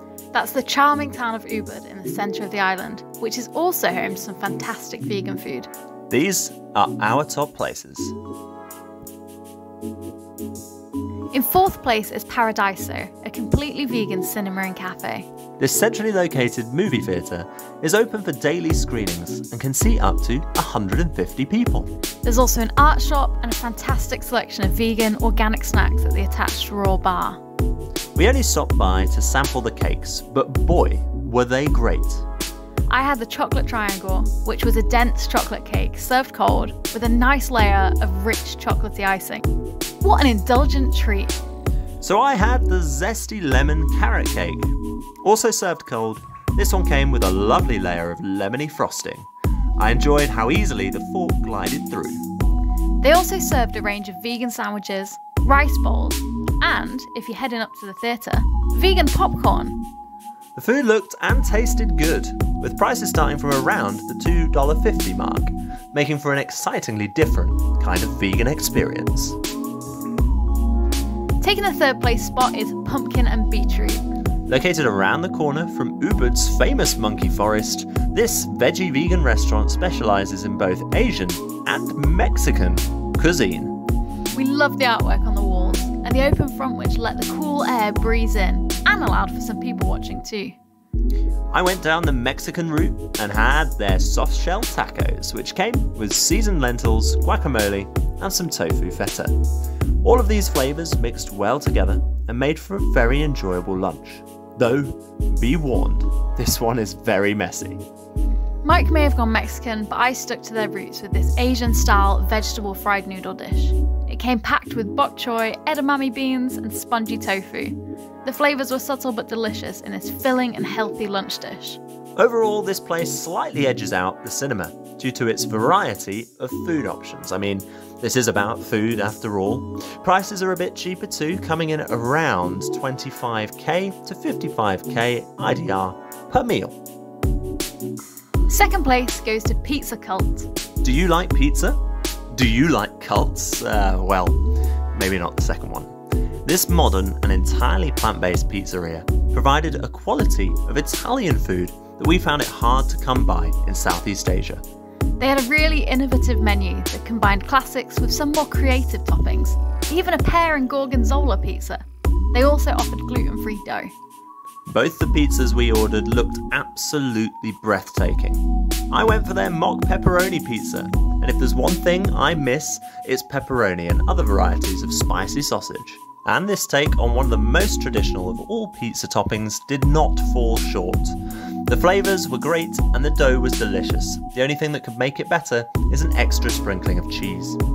That's the charming town of Ubud in the centre of the island, which is also home to some fantastic vegan food. These are our top places. In fourth place is Paradiso, a completely vegan cinema and cafe. This centrally located movie theatre is open for daily screenings and can seat up to 150 people. There's also an art shop and a fantastic selection of vegan, organic snacks at the attached Raw Bar. We only stopped by to sample the cakes, but boy, were they great. I had the chocolate triangle, which was a dense chocolate cake served cold with a nice layer of rich chocolatey icing. What an indulgent treat! So I had the zesty lemon carrot cake. Also served cold, this one came with a lovely layer of lemony frosting. I enjoyed how easily the fork glided through. They also served a range of vegan sandwiches, rice bowls, and, if you're heading up to the theatre, vegan popcorn. The food looked and tasted good, with prices starting from around the $2.50 mark, making for an excitingly different kind of vegan experience. Taking the third place spot is Pumpkin and Beetroot. Located around the corner from Ubud's famous monkey forest, this veggie vegan restaurant specialises in both Asian and Mexican cuisine. We loved the artwork on the walls and the open front which let the cool air breeze in and allowed for some people watching too. I went down the Mexican route and had their soft shell tacos, which came with seasoned lentils, guacamole, and some tofu feta. All of these flavours mixed well together and made for a very enjoyable lunch. Though, be warned, this one is very messy. Mike may have gone Mexican, but I stuck to their roots with this Asian style vegetable fried noodle dish. It came packed with bok choy, edamame beans, and spongy tofu. The flavours were subtle but delicious in this filling and healthy lunch dish. Overall, this place slightly edges out the cinema due to its variety of food options. I mean, this is about food after all. Prices are a bit cheaper too, coming in at around 25k to 55k IDR per meal. Second place goes to Pizza Cult. Do you like pizza? Do you like cults? Uh, well, maybe not the second one. This modern and entirely plant based pizzeria provided a quality of Italian food that we found it hard to come by in Southeast Asia. They had a really innovative menu that combined classics with some more creative toppings, even a pear and gorgonzola pizza. They also offered gluten free dough. Both the pizzas we ordered looked absolutely breathtaking. I went for their mock pepperoni pizza, and if there's one thing I miss, it's pepperoni and other varieties of spicy sausage. And this take on one of the most traditional of all pizza toppings did not fall short. The flavours were great and the dough was delicious. The only thing that could make it better is an extra sprinkling of cheese.